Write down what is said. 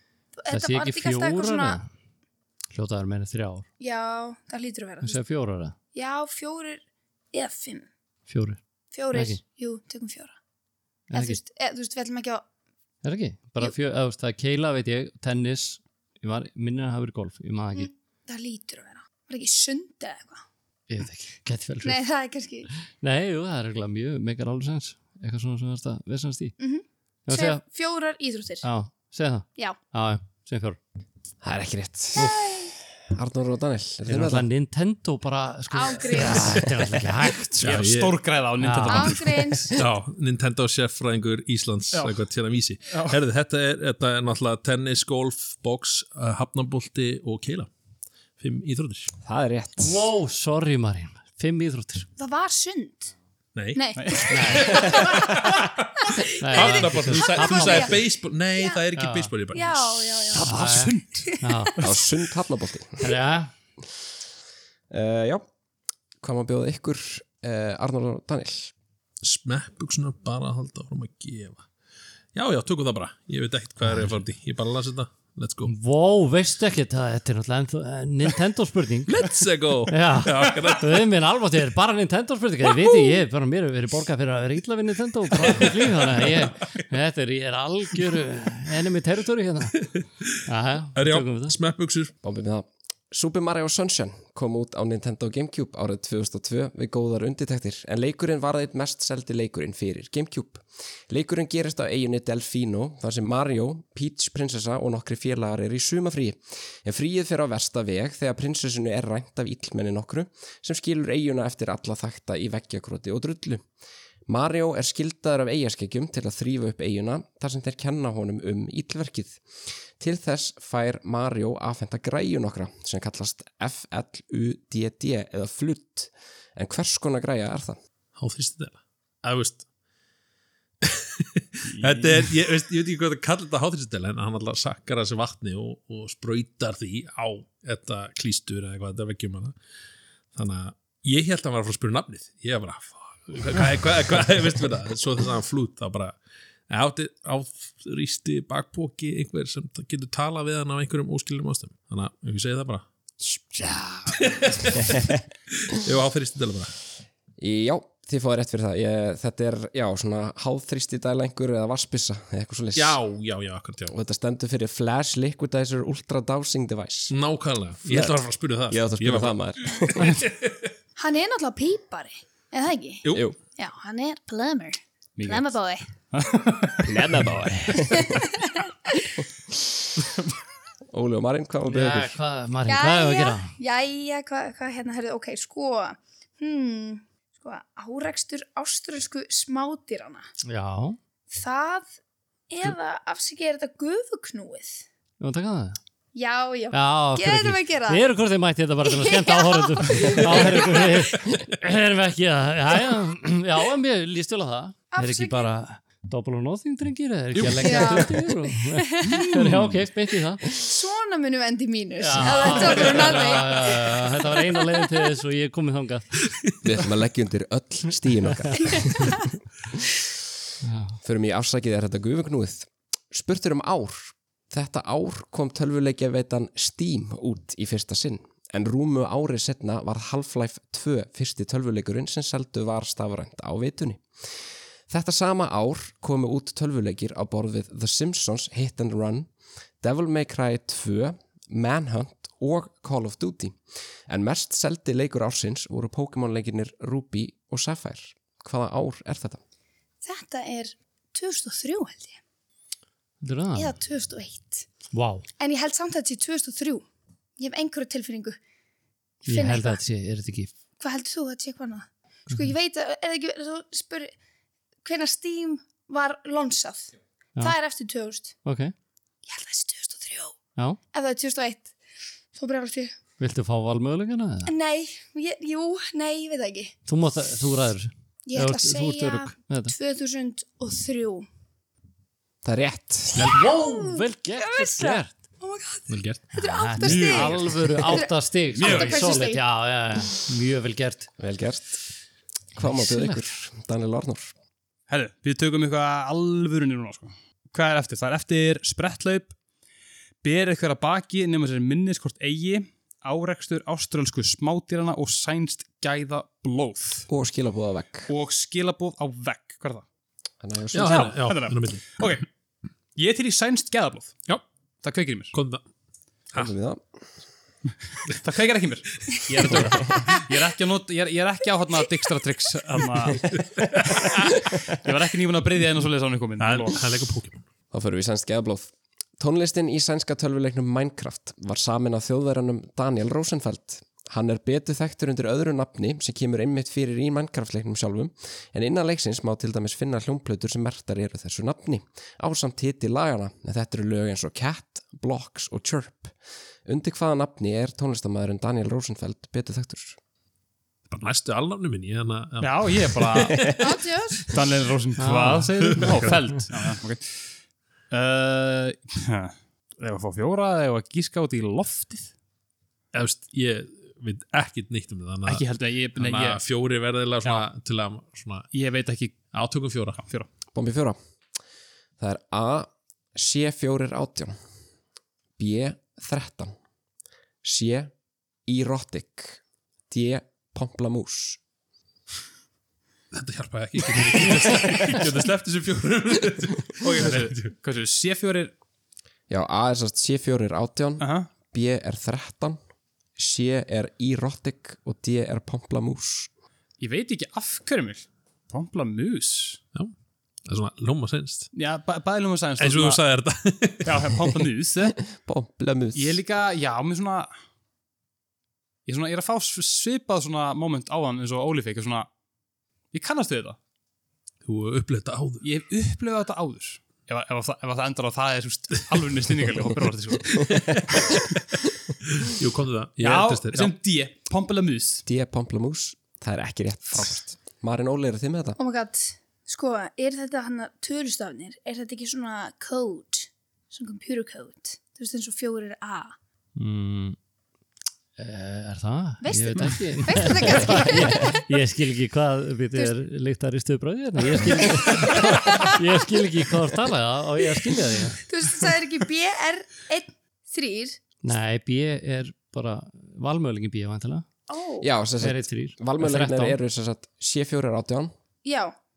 Það sé ekki fjórar eða? Hljóta að vera meina þrjár. Já, það lítur að vera Það sé fjórar eða? Já, fjórir eða fimm Fjórir. Fjórir, Ekki. jú, tökum fjóra eða, Er það þú, ekki? veist, eða, þú veist, við ætlum ekki að Er það ekki? Bara Jú. fjórar, eða þú veist, það er keila veit ég, tennis, ég var, minnir að hafa verið golf, ég maður ekki. Mm. Það lítur að vera Var ekki sund eða eitthvað Ég veit ekki, gett vel fyrir. Nei, það er kannski Nei, jú, það er eiginlega mjög, megar alveg sens. Eitthvað svona sem þetta vesast í. Mhm. Já, segja, Segja fjórar íþróttir já, segja það. Já. Já, já, segja fjórar. Það er ekki rétt. Arnór og Daniel, er Það þið er með alltaf það? Nintendo bara, sko. Ángríns. Þetta er alltaf ekki hægt, sko. Ég er ég- stórgræða á Nintendo. Já. Ángreins já Nintendo sérfræðingur Íslands Já. eitthvað til að vísi Herðu, þetta er, þetta er náttúrulega tennis, golf, box, uh, hafnabolti og keila Fimm íþróttir Það er rétt. Wow, sorry Marín. Fimm íþróttir. Það var sund Nei, Nei, Nei, Hafnabolti, þú sagði- þú sagði Hafnabolti. baseball Nei, það er ekki Já. baseball ég bara- já, já, já Það var sund. Já, Það var sund hafnabolti. já. Uh, já, hvað maður bjóða ykkur uh, Arnór og Daniel Smekkbuxuna bara að halda fram að gefa Já, já, tökum það bara Ég veit ekkert hvað er ég að fara út í Ég bara las þetta Let's go Vó, veistu ekki, það, þetta er náttúrulega ennþá- eh, Nintendo spurning Let's go Já, akkurat. þau er minn alveg þetta er bara Nintendo spurning Ég veit, ég er bara mér hefur verið borgað fyrir að vera illa við Nintendo og bara okkur flýð Þannig að ég, þetta er, ég er algjör enemy territory hérna Já, já, Herjá, tökum við það smekkbuxur Bámbið með það Super Mario Sunshine kom út á Nintendo Gamecube árið 2002 við góðar undirtektir en leikurinn var þeitt mest seldi leikurinn fyrir Gamecube. Leikurinn gerist á eiginu Delfino þar sem Mario, Peach prinsessa og nokkri félagar eru í sumafríi en fríið fer á versta veg þegar prinsessinu er rænt af illmenni nokkru sem skilur eiguna eftir alla þakta í veggjakróti og drullu. Mario er skildaður af eigaskeggjum til að þrýfa upp eiguna þar sem þeir kenna honum um ítlverkið. Til þess fær Mario afhenda græju nokkra sem kallast FLUDD eða flutt. En hvers konar græja er það? Há þrýstu þetta? Að, þú veist Þetta er, ég, veist, ég veit ekki hvað það kallar þetta háþrýstidel en hann alltaf sakkar að þessi vatni og, og sprautar því á þetta klístur eða hvað þetta veggjum hana þannig að ég held að hann var að fara að spyrja um nafnið ég var bara, fuck, hvað, hvað, hvað, hvað, hvað veistu þetta, svo þess að hann flút þá bara, átti áþrýsti bakpóki einhver sem getur talað við hann af einhverjum óskiljum ástum þannig að ef ég segi það bara ég var háþrýstidel bara Já, þið fáið rétt fyrir það. Ég, þetta er, já, svona háþrýsti dælengur eða vassbissa eða eitthvað svo leys. já, já, já, akkurat, já Og þetta stendur fyrir Flash Liquidizer Ultra Dowsing Device. Nákvæmlega, ég held að hann var að fara að spyrja um það Ég átt að Mm. um Ég var spila það maður. Hann er náttúrulega pípari, er það ekki? Jú. Jú. Já, hann er plumber. Plumberbói. Lemmabái. Óli og Marín, hvað var Já, beður? hvað, Marín, hvað er að gera? jæja, hvað, hvað hérna, herrðu, ok, sko, hmm, sko, árekstur ástralsku smádýrana. Já, Það, eða afsikið er þetta gufuknúið. við varum að taka það. Já, já, Já, af hverju Getum við ekki? gera það? Við erum hvort þið mætti þetta bara til að skemmta áhörðum. Áhörðum við erum ekki að, já, já, já, en mér líst vel á það. Er ekki Afsakið. bara double or nothing, drengir, er ekki að leggja Já. þetta yfir og, já, ok, beint í það. svona munum við enda í mínus. Já, Já, þetta var já, náttúrulega. já, já, Þetta var eina leiðin til þess og ég er komið þangað. Við ætlum að leggja undir öll stíin okkar. Förum í afsakið er þetta gufungnúið. Spurtur um ár. Þetta ár kom tölvuleikja veitan Steam út í fyrsta sinn. En rúmu ári setna var Half-Life 2 fyrsti tölvuleikurinn sem seldu var stafrænt á veitunni. Þetta sama ár komu út tölvuleikir á borð við The Simpsons Hit and Run, Devil May Cry 2, Manhunt og Call of Duty. En mest seldi leikur ársins voru Pokémon-leikinir Ruby og Sapphire. Hvaða ár er þetta? Þetta er 2003 held ég, Þetta er það. eða 2001. Vá, En ég held samt að þetta sé 2003. Ég hef einhverju tilfinningu. ég Finn held Mhm. að eitthvað. þetta sé, er þetta ekki, Hvað heldur þú að þetta sé hvað annað? Sko, ég veit að, er það ekki, þú spur, hvenær Steam var lonsað? Já. Það er eftir 2000. ok, Ég held að það sé 2003. já, Ef það er 2001, þá brefald ég. viltu fá valmögulegana eða? Nei, ég, jú, nei, ég veit það ekki. Þú, mátt, þú ræður þessu. Ég ætla að Þú ert segja örugg með þetta. 2003. Það er rétt. Vel gert, vel vissi það. gert. Oh my god, Vel gert þetta er Þetta 8 er stig. Alvöru átta stig Mjög Solid, vel. solid, já, já, já, Mjög vel gert Vel gert. Hvað má byrja ykkur? Daniel Arnór. Herru, við tökum eitthvað alvörunni núna sko. Hvað er eftir? Það er eftir spretthlaup, ber eitthvað að baki nema sér minniskort eigi, árekstur ástralsku smádýrana og sænst gæða blóð Og skilabóða vekk. og skilabóð á vegg. Hvað er það? Þannig að Já, ég hérna, já, hérna. hérna á milli. Ok, ég er til í sænst gæða blóð. Já. Það kveikir í mér. Komdu með- skoðum við það. Það kveikir ekki í mér. Ég er, að djóka. ég er ekki, að not, ég er, ég er ekki á hérna dikstra triks. Hana. Ég var ekki nýfun að breyðja einu svo leiðis á hann komin. Það er- það er leika Pokémon Þá fyrir við í sænst geðablóð. Tónlistin í sænska tölvuleiknum Minecraft var samin af þjóðverjanum Daniel Rosenfeld. Hann er betur þekktur undir öðru nafni sem kemur einmitt fyrir í Minecraft-leiknum sjálfum en innan leiksins má til dæmis finna hljómplötur sem mertar eru þessu nafni ásamt hiti lagana en þetta eru lög eins og Cat, Blocks og Chirp. Undir hvaða nafni er tónlistamæðurinn Daniel Rosenfeld betur þekktur? Bara næstu alnafnu minni ég, þannig að- Já, ég er bara... Átjós. Daniel Rosen, hvað segir þú? Ó, feld. Já, já, ok. Uh, Ef að fá fjóra, ef að gíska út í loftið. Eða, veist, ég veit ekkit neitt um það þannig að- Ekki heldur, ég, nei, þannig að ég, fjóri verðilega svona, til að svona, ég veit ekki átökum fjóra fjóra. Bombi fjóra. Það er A. C4 átján. B. 13. C. Erotic. D. Pomplamús. þetta hjálpaði ekki ég geti sleppt þessu fjórum Ok, hversu, hversu, C4 er... Já, A er sérst C4 átján, Aha, B er 13, C er erotic og D er pamplamús Ég veit ekki af hverju mér Pompla mus Já, það er svona lóma senst Já, bæ- bæði lúma sæðins eins og þú sagði þetta Já, pompla mus Ég Pamplamús er líka, já, mér svona Ég, er svona, ég er að fá sv- svipað svona moment á hann eins og Óli fekk svona, Ég kannast við þetta Þú upplega þetta áður Ég hef upplifað þetta áður Ef, ef, ef, ef það endar á það er svist, alveg niður stinningarlega hópirvarti sko. Jú, komdu það Já, Ég eldist þér. sem D, Pompla mus D er pamplamús, það er ekki rétt frábært Marin Óli eru þið með þetta? Oh my god, sko, er þetta hann að tölustafnir, er þetta ekki svona code, svona computer code, þú veist eins og fjórir A? Mm, eh, er það? Veistu- Ég veit ekki. Veist þetta kannski? Ég skil ekki hvað við er líktar í stöðbröði hérna. Ég skil ekki, ég skil ekki hvað það talaði og ég skilja því. þú veist, það er ekki E BR13? Nei, B er bara valmöðlingin B, vantilega. Ó, Já, sem Er sagt, eitt þrýr. valmöðleginar eru sem sagt C4 er 18, já,